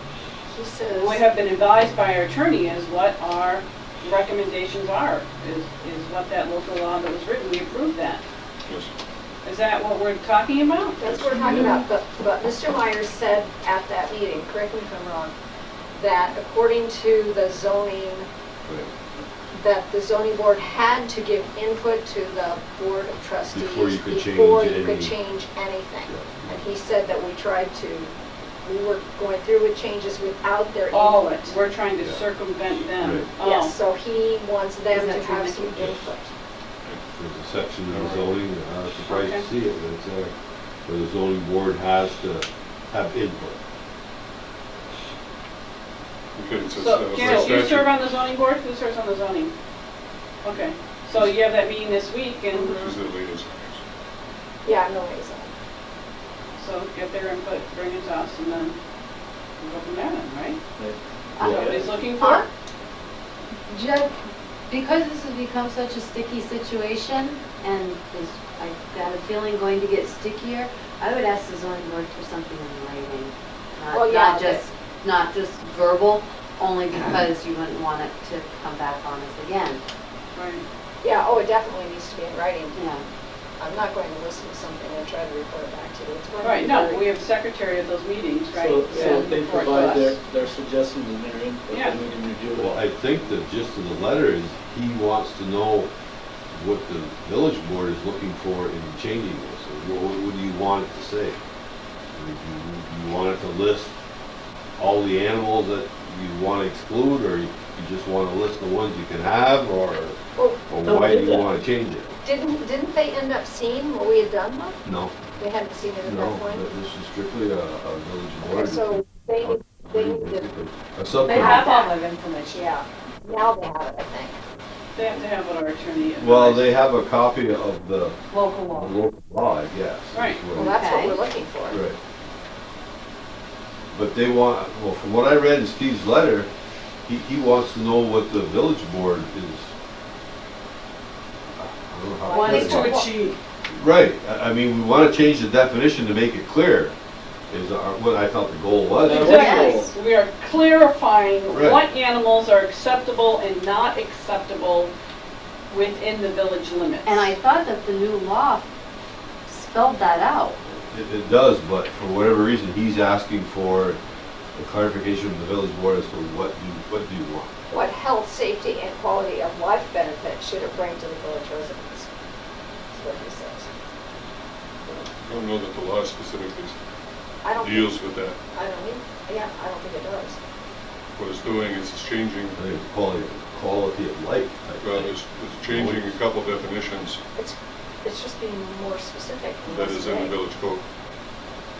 He says. we have been advised by our attorney is what our recommendations are, is, is what that local law that was written, we approved that. Yes. Is that what we're talking about? That's what we're talking about, but, but Mr. Myers said at that meeting, correct me if I'm wrong, that according to the zoning, that the zoning board had to give input to the board of trustees. Before you could change before you could any- change anything. Yeah. And he said that we tried to, we were going through with changes without their All input. it, we're trying to Yeah. circumvent them. Right. Oh. Yes, so he wants Is them that to true, have Mickey? some input. There's a section of the zoning, and I was surprised to Okay. see it, but it's there, where the zoning board has to have input. Okay, it says, uh, So, by Janet, you serve statute- on the zoning board, who serves on the zoning? Okay, so you have that meeting this week, She's and the liaison. Yeah, I'm no liaison. so get their input, bring it to us, and then we'll go from there, then, right? Uh, Nobody's looking Huh? for? Jeff, because this has become such a sticky situation, and is, I got a feeling going to get stickier, I would ask the zoning board for something in writing. Not- Well, yeah, Not just, not just verbal, only because you wouldn't want it to come back on us again, Right. Yeah, oh, it definitely needs to be in writing. you know. I'm not going to listen to something and try to report it back to you. It's going to be Right, no, very- we have secretary of those meetings, right? So, so Send if they report to provide their, us. their suggestions and their input, Yeah. then we can review Well, it. I think the gist of the letter is he wants to know what the village board is looking for in changing this. Or What, what do you want it to say? I mean, Do you, you want it to list all the animals that you want to exclude, or you you just want to list the ones you can have, or, Well, or Don't why do do you that. want to change it? Didn't, didn't they end up seeing what we had done? though? No, They hadn't seen it at no, that point? th- this is strictly a, a village Okay, board. So they, they needed, A subcommittee. They have all that information. yeah, now they have it, I think. They have to have what our attorney is. Well, they have a copy of the Local the law. local law, I guess. is Right. what Well, it that's what Okay. we're looking for. Right. But they want, well, from what I read in Steve's letter, he, he wants to know what the village board is. I don't know how Wants put it. to- achieve. Right, I, I mean, we wanna change the definition to make it clear, is our- what I thought the goal was. Exactly. Yes. Exactly, we are clarifying Right. what animals are acceptable and not acceptable within the village limits. And I thought that the new law spelled that out. It, it does, but for whatever reason, he's asking for a clarification from the village board as to what do, what do you want? What health, safety, and quality of life benefit should it bring to the village residents? That's what he says. I don't know that the law specifically I don't, think- deals with that. I don't, think- yeah, I don't think it does. What it's doing is it's changing, I think it's quality, quality of life. I think. well, it's, it's changing a couple definitions It's, it's just being more specific. in that this is in the way. village code.